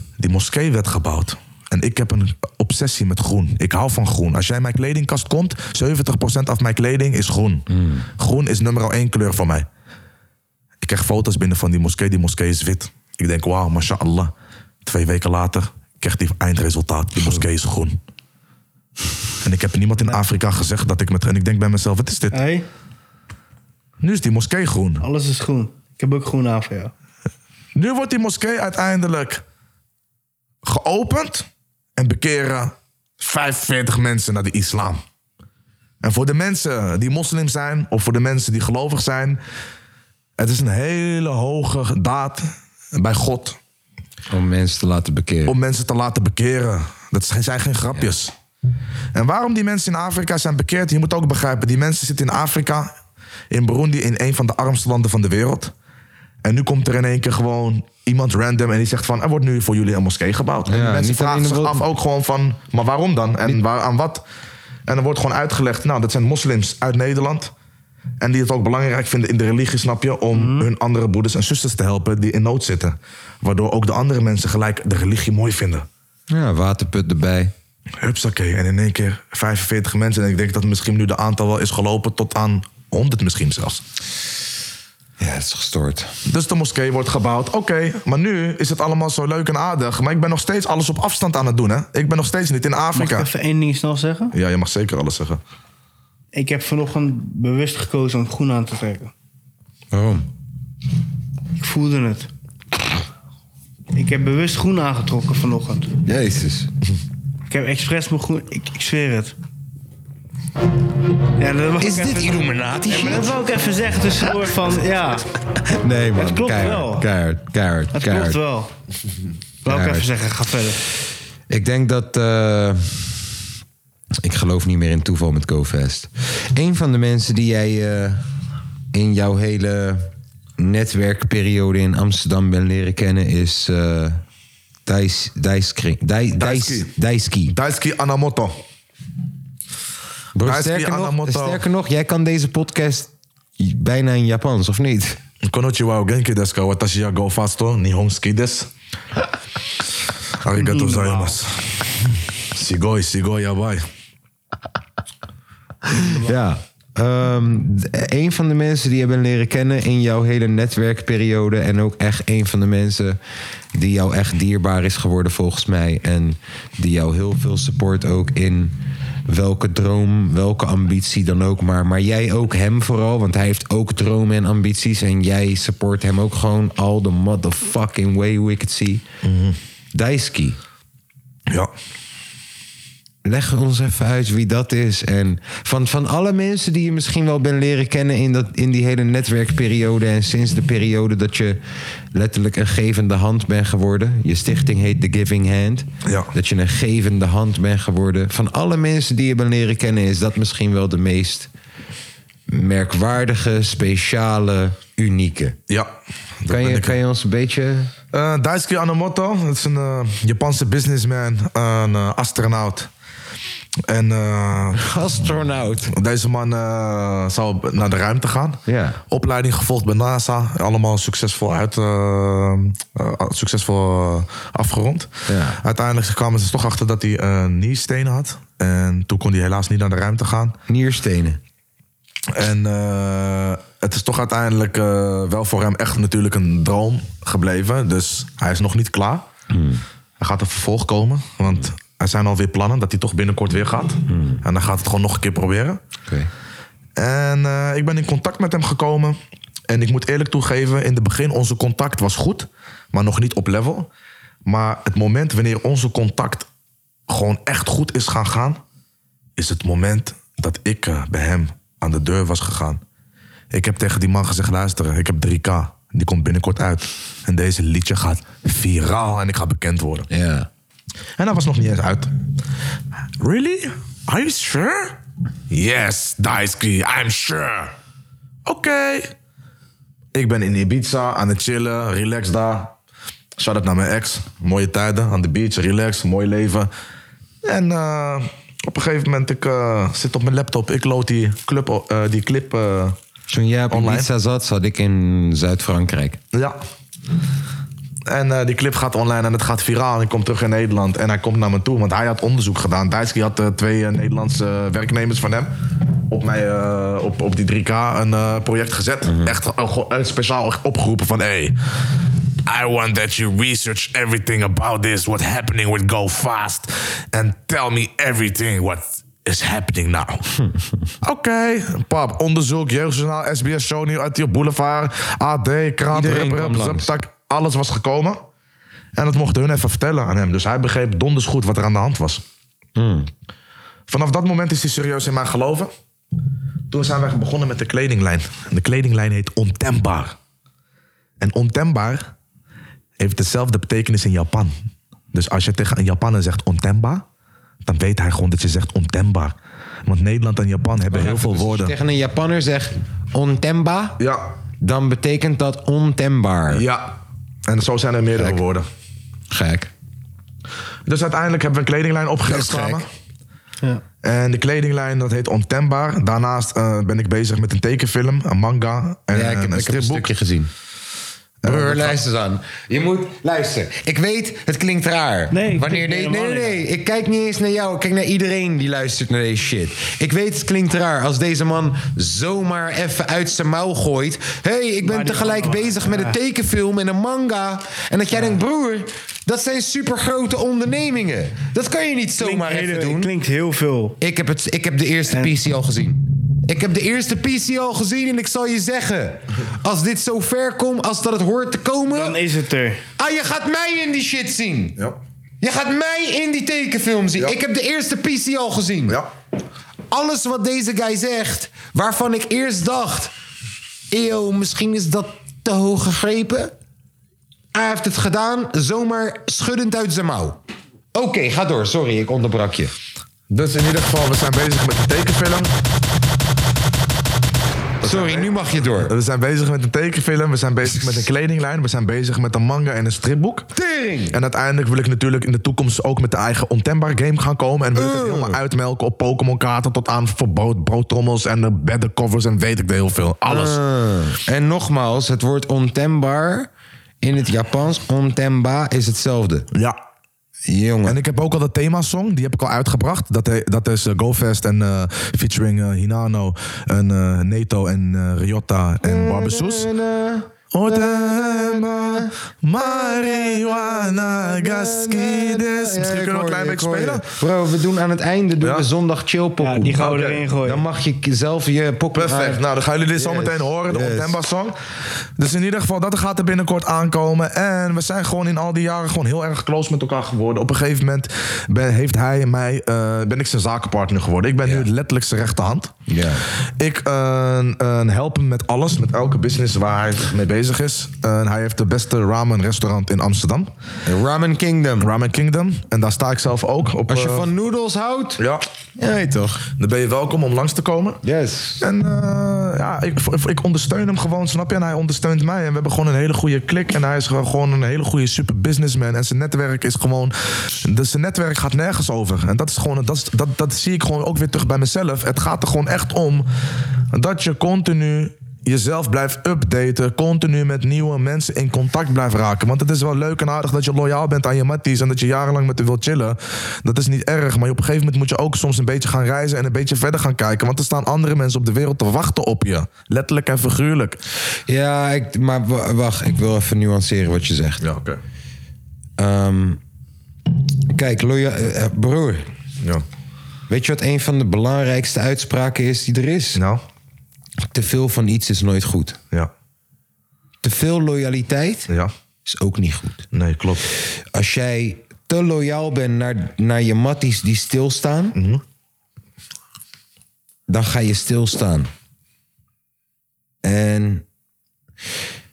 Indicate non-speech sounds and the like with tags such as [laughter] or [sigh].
Die moskee werd gebouwd. En ik heb een obsessie met groen. Ik hou van groen. Als jij in mijn kledingkast komt, 70% af mijn kleding is groen. Groen is nummer één kleur voor mij. Ik krijg foto's binnen van die moskee. Die moskee is wit. Ik denk, wauw, mashallah. Twee weken later krijg ik die eindresultaat. Die moskee is groen. En ik heb niemand in Afrika gezegd dat ik met... En ik denk bij mezelf, wat is dit? Hey, Nu is die moskee groen. alles is groen. Ik heb ook groen aan voor jou. Nu wordt die moskee uiteindelijk geopend en bekeren 45 mensen naar de islam. En voor de mensen die moslim zijn of voor de mensen die gelovig zijn, het is een hele hoge daad bij God Om mensen te laten bekeren. om mensen te laten bekeren. Dat zijn- zijn geen grapjes. En waarom die mensen in Afrika zijn bekeerd, je moet ook begrijpen, die mensen zitten in Afrika, in Burundi, in een van de armste landen van de wereld. En nu komt er in één keer gewoon iemand random en die zegt van, er wordt nu voor jullie een moskee gebouwd. en Ja, die mensen niet alleen vragen zich een af wo- ook gewoon van, maar waarom dan? En waar, aan wat? En er wordt gewoon uitgelegd, nou, dat zijn moslims uit Nederland. En die het ook belangrijk vinden in de religie, snap je? Om Mhm. hun andere broeders en zusters te helpen die in nood zitten. Waardoor ook de andere mensen gelijk de religie mooi vinden. Ja, waterput erbij. Hupsakee. En in één keer 45 mensen. En ik denk dat misschien nu de aantal wel is gelopen tot aan 100 misschien zelfs. Ja, het is gestoord. Dus de moskee wordt gebouwd. Oké, maar nu is het allemaal zo leuk en aardig. Maar ik ben nog steeds alles op afstand aan het doen, hè? Ik ben nog steeds niet in Mag ik Afrika. even één ding snel zeggen? Ja, je mag zeker alles zeggen. Ik heb vanochtend bewust gekozen om groen aan te trekken. Waarom? Ik voelde het. Ik heb bewust groen aangetrokken vanochtend. Jezus. Ik heb expres mijn groen... Ik, ik zweer het. Ja, dat wou ik even- Illuminati? Ja, maar dat wou ik even zeggen tussendoor van... Ja, Nee, man. Het klopt keihard, wel. Keihard, keihard, het keihard. klopt wel. Wou ik Keihard. even zeggen, ga verder. Ik denk dat... eh, ik geloof niet meer in toeval met GoFest. Een van de mensen die jij eh, in jouw hele netwerkperiode in Amsterdam bent leren kennen is... eh Dijs, Dijskring- Dij- Dijs, Dijski. Dijski. Daisuke Anamoto. Bro, Dijski sterker, nog, Anamoto. sterker nog, jij kan deze podcast bijna in Japans, of niet? Konnichiwa o genki desu ka watashi ya go fasto nihon ski desu. Arigato gozaimasu. Sigoi, sigoi, yabai. Ja. Ehm, d- een van de mensen die je bent leren kennen in jouw hele netwerkperiode. En ook echt een van de mensen die jou echt dierbaar is geworden volgens mij. En die jou heel veel support ook in welke droom, welke ambitie dan ook. Maar, maar jij ook hem vooral, want hij heeft ook dromen en ambities. En jij support hem ook gewoon all the motherfucking way we could see. Daisuke, Ja. Leg ons even uit wie dat is. En van, van alle mensen die je misschien wel bent leren kennen in, dat, in die hele netwerkperiode. En sinds de periode dat je letterlijk een gevende hand bent geworden. Je stichting heet The Giving Hand. Ja. Dat je een gevende hand bent geworden. Van alle mensen die je bent leren kennen, is dat misschien wel de meest merkwaardige, speciale, unieke. Ja. dat Kan ben je, ik. kan je ons een beetje. Eh Daisuke Anamoto, dat is een eh, Japanse businessman, een eh, astronaut. En eh, [laughs] Astronaut. deze man eh, zou naar de ruimte gaan. Ja. Opleiding gevolgd bij NASA. Allemaal succesvol, uit, eh, eh, succesvol eh, afgerond. Ja. Uiteindelijk kwamen ze toch achter dat hij een nierstenen had. En toen kon hij helaas niet naar de ruimte gaan. Nierstenen. En eh, het is toch uiteindelijk eh, wel voor hem echt natuurlijk een droom gebleven. Dus hij is nog niet klaar. Er gaat een vervolg komen. Want er zijn alweer plannen dat hij toch binnenkort weer gaat. En dan gaat het gewoon nog een keer proberen. Oké. En eh, ik ben in contact met hem gekomen. En ik moet eerlijk toegeven, in het begin onze contact was goed. Maar nog niet op level. Maar het moment wanneer onze contact gewoon echt goed is gaan gaan... is het moment dat ik eh, bij hem aan de deur was gegaan. Ik heb tegen die man gezegd, luister, ik heb 3K. Die komt binnenkort uit. En deze liedje gaat viraal en ik ga bekend worden. Ja. En dat was nog niet eens uit. Really? Are you sure? Yes, Daisuke, I'm sure. Oké. Ik ben in Ibiza aan het chillen, relax daar. Shout out naar mijn ex. Mooie tijden aan de beach, relax, mooi leven. En eh, op een gegeven moment, ik eh, zit op mijn laptop. Ik lood die, club, o- eh, die clip eh, Toen jij op Online. Ibiza zat, zat ik in Zuid-Frankrijk. Ja. En eh, die clip gaat online en het gaat viraal. En ik kom terug in Nederland en hij komt naar me toe. Want hij had onderzoek gedaan. Dijski had eh, twee eh, Nederlandse eh, werknemers van hem op, mij, eh, op, op die 3K een eh, project gezet. Mhm. Echt eh, gewoon, eh, speciaal opgeroepen van... Hey, I want that you research everything about this, what's happening with Go Fast. And tell me everything what is happening now. [laughs] Oké, pap, onderzoek, jeugdjournaal, SBS, Sony, RTL Boulevard, AD, krant, Iedereen rep, kwam rep, langs. zap, tak, alles was gekomen. En dat mochten hun even vertellen aan hem. Dus hij begreep donders goed wat er aan de hand was. Vanaf dat moment is hij serieus in mij geloven. Toen zijn we begonnen met de kledinglijn. En de kledinglijn heet Ontembaar. En ontembaar heeft dezelfde betekenis in Japan. Dus als je tegen een Japaner zegt ontembaar, dan weet hij gewoon dat je zegt ontembaar. Want Nederland en Japan hebben heel veel Als je woorden. tegen een Japanner zegt ontemba, Ja, dan betekent dat ontembaar. ja. En zo zijn er meerdere Gek. woorden. Gek. Dus uiteindelijk hebben we een kledinglijn opgericht Dat is gek. samen. Ja. En de kledinglijn, dat heet Ontembaar. Daarnaast eh, ben ik bezig met een tekenfilm, een manga en Ja, ik heb, ik heb Eh, een een Eh, stripboek. stukje gezien. Broer, dat luister dan. Je moet... Luister, ik weet, het klinkt raar. Nee, ik Wanneer denk nee, nee, helemaal nee, nee. Ik kijk niet eens naar jou. Ik kijk naar iedereen die luistert naar deze shit. Ik weet, het klinkt raar als deze man zomaar even uit zijn mouw gooit. Hé, hey, ik ben tegelijk bezig met een tekenfilm en een manga. En dat jij denkt, broer, dat zijn supergrote ondernemingen. Dat kan je niet zomaar even heel, doen. klinkt heel veel. Ik heb, het, ik heb de eerste PC al gezien. Ik heb de eerste PC al gezien en ik zal je zeggen... als dit zo ver komt als dat het hoort te komen... Dan is het er. Ah, je gaat mij in die shit zien. Ja. Je gaat mij in die tekenfilm zien. Ja. Ik heb de eerste PC al gezien. Ja. Alles wat deze guy zegt, waarvan ik eerst dacht... Eeuw, misschien is dat te hoog gegrepen. Hij heeft het gedaan, zomaar schuddend uit zijn mouw. Oké, ga door. Sorry, ik onderbrak je. Dus in ieder geval, we zijn bezig met een tekenfilm. Sorry, nu mag je door. We zijn bezig met een tekenfilm, we zijn bezig met een kledinglijn, we zijn bezig met een manga en een stripboek. Tering! En uiteindelijk wil ik natuurlijk in de toekomst ook met de eigen ontembaar game gaan komen. En wil Oh. ik het helemaal uitmelken op Pokémon kaarten tot aan verbood broodtrommels en eh, beddencovers en weet ik heel veel. Alles. Eh. Ah. En nogmaals, het woord ontembaar in het Japans, ontemba, is hetzelfde. Ja. Jongen. En ik heb ook al de themasong, die heb ik al uitgebracht. Dat, he- dat is eh, GoFest en eh, featuring eh, Hinano en eh, Neto en eh, Ryota en Barbesoes. Ordema, marihuana, gaskides. Misschien kunnen we een klein beetje spelen. Bro, we doen aan het einde doen Ja. we zondag chillpoppen. Ja, die gaan we erin gooien. Oh, Dan mag je k- zelf je pokken Perfect. Nou, dan gaan jullie dit zo Yes. meteen horen. De Yes. Ontemba song. Dus in ieder geval, dat gaat er binnenkort aankomen. En we zijn gewoon in al die jaren gewoon heel erg close met elkaar geworden. Op een gegeven moment ben, heeft hij en mij, eh, ben ik zijn zakenpartner geworden. Ik ben nu letterlijk zijn rechterhand. Ja. Ik eh, eh, help hem met alles, met elke business waar hij mee bezig is. En hij heeft de beste ramen restaurant in Amsterdam. Ramen Kingdom. Ramen Kingdom. En daar sta ik zelf ook op. Als je eh, van noedels houdt, Ja, ja, toch? dan ben je welkom om langs te komen. Yes. En eh, ja, ik, ik ondersteun hem gewoon, snap je? En hij ondersteunt mij. En we hebben gewoon een hele goede klik. En hij is gewoon een hele goede super businessman. En zijn netwerk is gewoon... Dus zijn netwerk gaat nergens over. En dat, is gewoon, dat, is- dat, dat zie ik gewoon ook weer terug bij mezelf. Het gaat er gewoon echt om dat je continu jezelf blijft updaten. Continu met nieuwe mensen in contact blijft raken. Want het is wel leuk en aardig dat je loyaal bent aan je matties... en dat je jarenlang met hem wilt chillen. Dat is niet erg. Maar op een gegeven moment moet je ook soms een beetje gaan reizen... en een beetje verder gaan kijken. Want er staan andere mensen op de wereld te wachten op je. Letterlijk en figuurlijk. Ja, ik, maar w- wacht, ik wil even nuanceren wat je zegt. Ja, oké. Ehm, kijk, loya- eh, eh, broer, Ja. weet je wat een van de belangrijkste uitspraken is die er is? Nou? Te veel van iets is nooit goed. Ja. Te veel loyaliteit Ja. is ook niet goed. Nee, klopt. Als jij te loyaal bent naar, naar je matties die stilstaan, dan ga je stilstaan. En